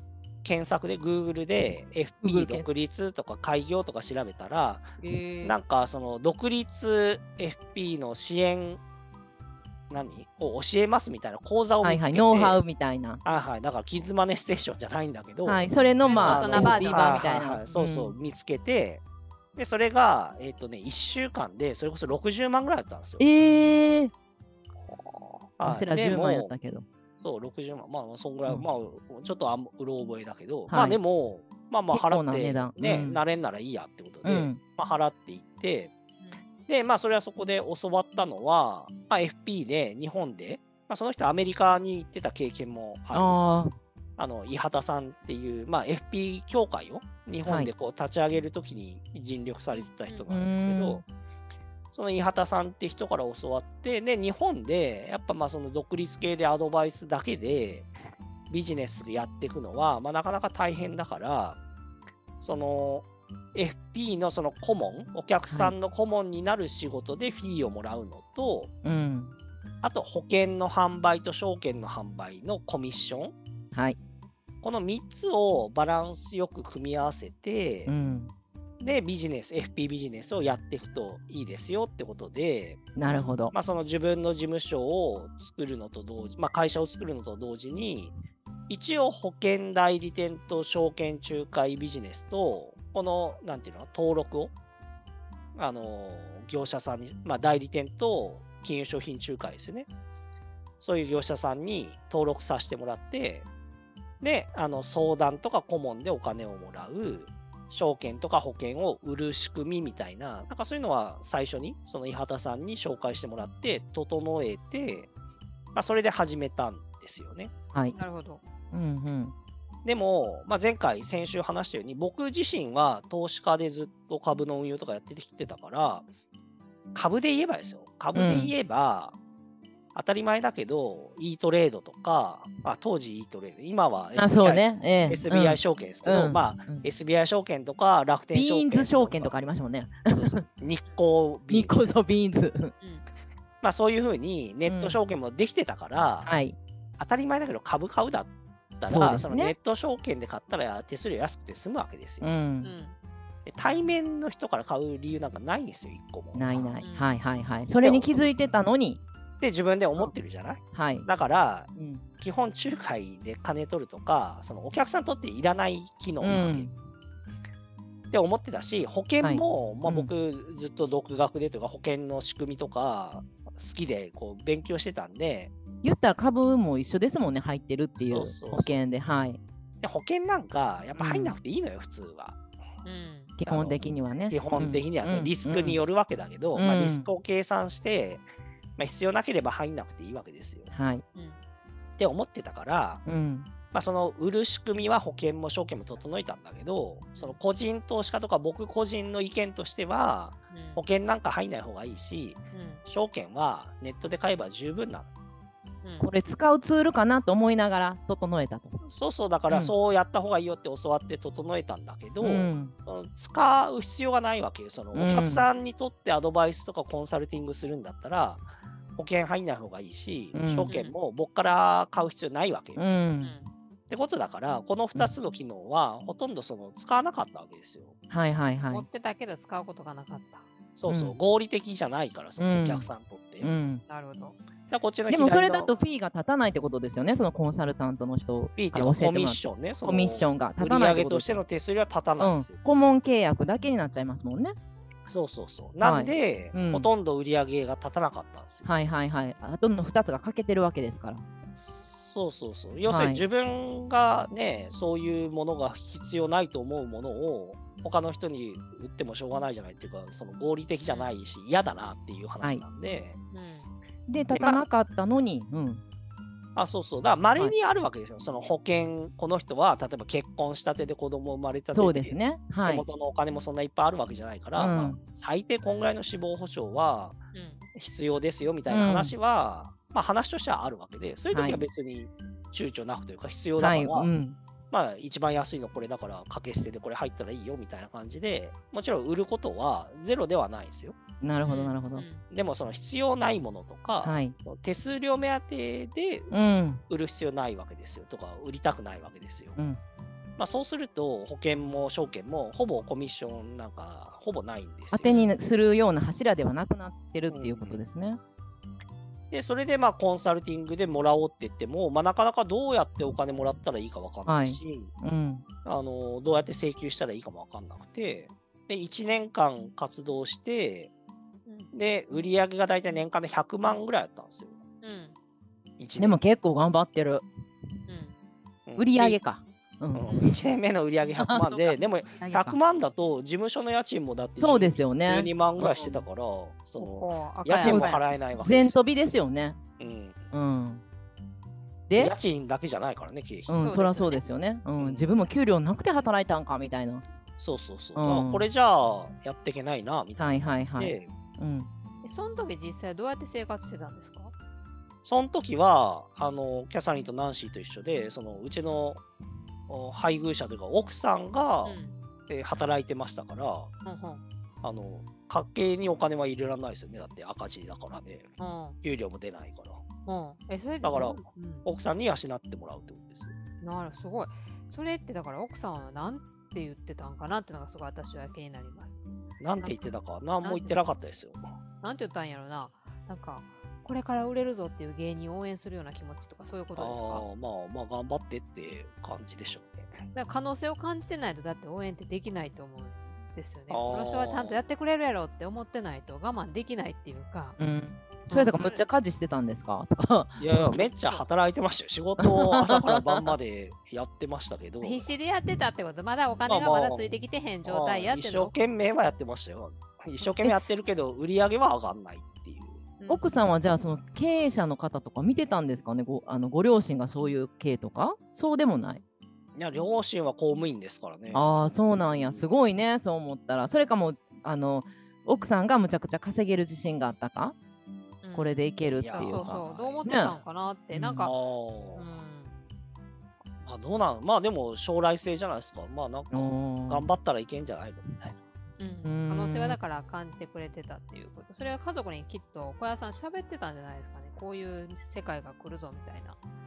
検索で Google で Google FP 検独立とか開業とか調べたら、えーなんかその独立 FP の支援何を教えますみたいな講座を見つはいけて、はいノウハウみたいなあはいだからキッズマネステーションじゃないんだけど、はいそれのまあ大人バージョン版みたいはははなそうそう、ん見つけてでそれがえっ、とね1週間でそれこそ60万ぐらいだったんですよ。ええー、はい私らで10も万やったけどそう60万まあまあそんぐらい、うんまあちょっとあんうろ覚えだけど、まはあいでもまあまあ結構払なって値段ね、うん慣れんならいいやってことうで、んまあ、払っていって、で、まあ、それはそこで教わったのは、まあ、FP で日本で、まあ、その人アメリカに行ってた経験もある。あああの、伊畑さんっていう、まあ、FP 協会を日本でこう立ち上げるときに尽力されてた人なんですけど、うんその伊畑さんって人から教わって、で、日本で、やっぱまあ、その独立系でアドバイスだけで、ビジネスやっていくのは、まあ、なかなか大変だから、その FP のその顧問、お客さんの顧問になる仕事でフィーをもらうのと、うんあと保険の販売と証券の販売のコミッション、はいこの3つをバランスよく組み合わせて、うんで、ビジネス、FP ビジネスをやっていくといいですよってことで、なるほどまあ、その自分の事務所を作るのと同時、まあ、会社を作るのと同時に、一応保険代理店と証券仲介ビジネスと、この、なんていうの、登録をあの業者さんに、まあ、代理店と金融商品仲介ですよね。そういう業者さんに登録させてもらって、で、あの相談とか顧問でお金をもらう、証券とか保険を売る仕組みみたいな、なんかそういうのは最初に、その伊畑さんに紹介してもらって、整えて、まあ、それで始めたんですよね。はい。なるほど。うんうん。でも、まあ、前回、先週話したように、僕自身は投資家でずっと株の運用とかやってきてたから、株で言えばですよ。株で言えば、当たり前だけど、e トレードとか、まあ、当時 e トレード、今は SBI, あ、そうね。ええ SBI 証券ですけど、まあ、あ、うん SBI 証券とか楽天証ビ券ーンズ証券とかありましたもんね。 日光ビービンコズ。ゾビーンズ。 うん。まあそういうふうにネット証券もできてたから、はい。当たり前だけど株買うだったそうら、ですそのねネット証券で買ったら手数料安くて済むわけですよ。う。うんん。で対面の人から買う理由なんかないんですよ、一個も。ないないうん。はいはいはい。それに気づいてたのに。って自分で思ってるじゃないはい。だから、うん。基本仲介で金取るとか、そのお客さんにとっていらない機能うなわけん。って思ってたし、保険も、まあ、うん僕ずっと独学でというか、保険の仕組みとか好きでこう勉強してたんで言ったら株も一緒ですもんね、入ってるっていうそ保うそうそう険で、はい。で保険なんかやっぱ入んなくていいのよ、普通は。うん。基本的にはね。基本的にはそううんリスクによるわけだけど、うんまあ、うんリスクを計算して、まあ、必要なければ入んなくていいわけですよ。うんはい。うん。って思ってたから、うん。まあ、その売る仕組みは保険も証券も整えたんだけど、その個人投資家とか僕個人の意見としては、うん保険なんか入んない方がいいし、うん証券はネットで買えば十分なの。うんこれ使うツールかなと思いながら整えたと。そうそう、だかうらんそうやった方がいいよって教わって整えたんだけど、うん。その使う必要がないわけよ。そのうんお客さんにとってアドバイスとかコンサルティングするんだったら、保険入んない方がいいし、うん証券も僕から買う必要ないわけよ。うっうんん。てことだから、この2つの機能はほとんどその使わなかったわけですよ。はいはいは持いっ。てたけど使うことがなかった。そうそう、うん合理的じゃないから、そのうんお客さんにとって。だうかん。なるほど。らこっちのでもそれ左だのとフィーが立たないってことですよね、そのコンサルタントの人フィーってかいらうか教えてコもらミッうションね、そのコミッションが立売たないって上こととしての手数料は立たうないんんですよ。、顧問契約だけになっちゃいますもんね。そうそうそう。なんで、うんほとんど売り上げが立たなかったんですよ。はいはいはい。あとの2つが欠けてるわけですから。そうそうそう。要するはにい自分がね、そういうものが必要ないと思うものを他の人に売ってもしょうがないじゃないっていうか、その合理的じゃないし嫌だなっていう話なんで、うん。で、立たなかったのに、うん。あそうそう。だから稀にあるわけですよ。その保険、この人は例えば結婚したてで子供生まれたてそうですね。は手い。元のお金もそんないっぱいあるわけじゃないから、うんまあ最低こんぐらいの死亡保障はうん。必要ですよみたいな話は、まあ話としてはあるわけで、そういう時ははい別に躊躇なくというか必要だかはら、い。うん。まあ一番安いのこれだから掛け捨てでこれ入ったらいいよみたいな感じで、もちろん売ることはゼロではないんですよ。なるなほどなるほど。でもその必要ないものとか、はい。その手数料目当てでうん。売る必要ないわけですよとか売りたくないわけですよ。うんまあそうすると保険も証券もほぼコミッションなんかほぼないんです当よ。てにするような柱ではなくなってるっていうことですね。で、それでまあコンサルティングでもらおうって言っても、まあ、なかなかどうやってお金もらったらいいかわかんないし、うん。あのどうやって請求したらいいかもわかんなくて、で、1年間活動して、うん。で、売り上げが大体年間で100万ぐらいだったんですよ。うん。 1年でも結構頑張ってる。うん。うん売り上げか。うでうんん。 1年目の売り上げ100万 そうで、かでも100万だと事務所の家賃もだってそうですよね。 12万ぐらいしてたから、そのここ家賃もう。払えないわけ全ですよ。飛びですよね。うん、うん。家で、賃だけじゃないからね、経費。うん、そそうですよねりゃそうですうよね。うんん、自分も給料なくて働いたんかみたいな。そうそうそう。うんだからこれじゃあやっていけないな、みたはいいはいな感はじで。い。うん。えその時実際どうやって生活してたんですかその時は、あの、キャサリンとナンシーと一緒で、そのうちのお配偶者というか、奥さんが、うん。えー働いてましたから、ほんほん。あの、家計にお金は入れられないですよね。だって赤字だからね。うん。給料も出ないから。うん。え、それってだからうん奥さんに養ってもらうってことですよ。なるすごい。それってだから奥さんはなんて言ってたんかなってのがすごい私は気になります。なんて言ってたか、何も言ってなかったですよ。なんて言ったんやろな。なんか、これから売れるぞっていう芸人を応援するような気持ちとかそういうこああとですかー、まあまあ、頑張ってって感じでしょう ね。だから可能性を感じてないとだって応援ってできないと思うんですよね。あー殺しはちゃんとやってくれるやろって思ってないと我慢できないっていうか。、うん。それだからむっちゃ家事してたんですかとか。いやいや、めっちゃ働いてましたよ。仕事を朝から晩までやってましたけど 必死でやってたってこと、まだお金がまあままあだついてきてへん状態やっあーて一生の。懸命はやってましたよ。一生懸命やってるけど、売り上げは上がんないっていう。うん奥さんはじゃあその経営者の方とか見てたんですかねごあのご両親がそういう系とかそうでもないいや、両親は公務員ですからね。ああそうなんやすい。ごいねそう思ったらそれかもうあの奥さんがむちゃくちゃ稼げる自信があったか、うんこれでいけるっていそううかいやそうそう、どう思ってたんかなって、ねなんあか、うーん、あ。どうなんまあでも将来性じゃないですか。まあなんか、おー頑張ったらいけんじゃないのみたいな。うんうーん可能性はだから感じてくれてたっていうことそれは家族にきっと小屋さん喋ってたんじゃないですかねこういう世界が来るぞみたいな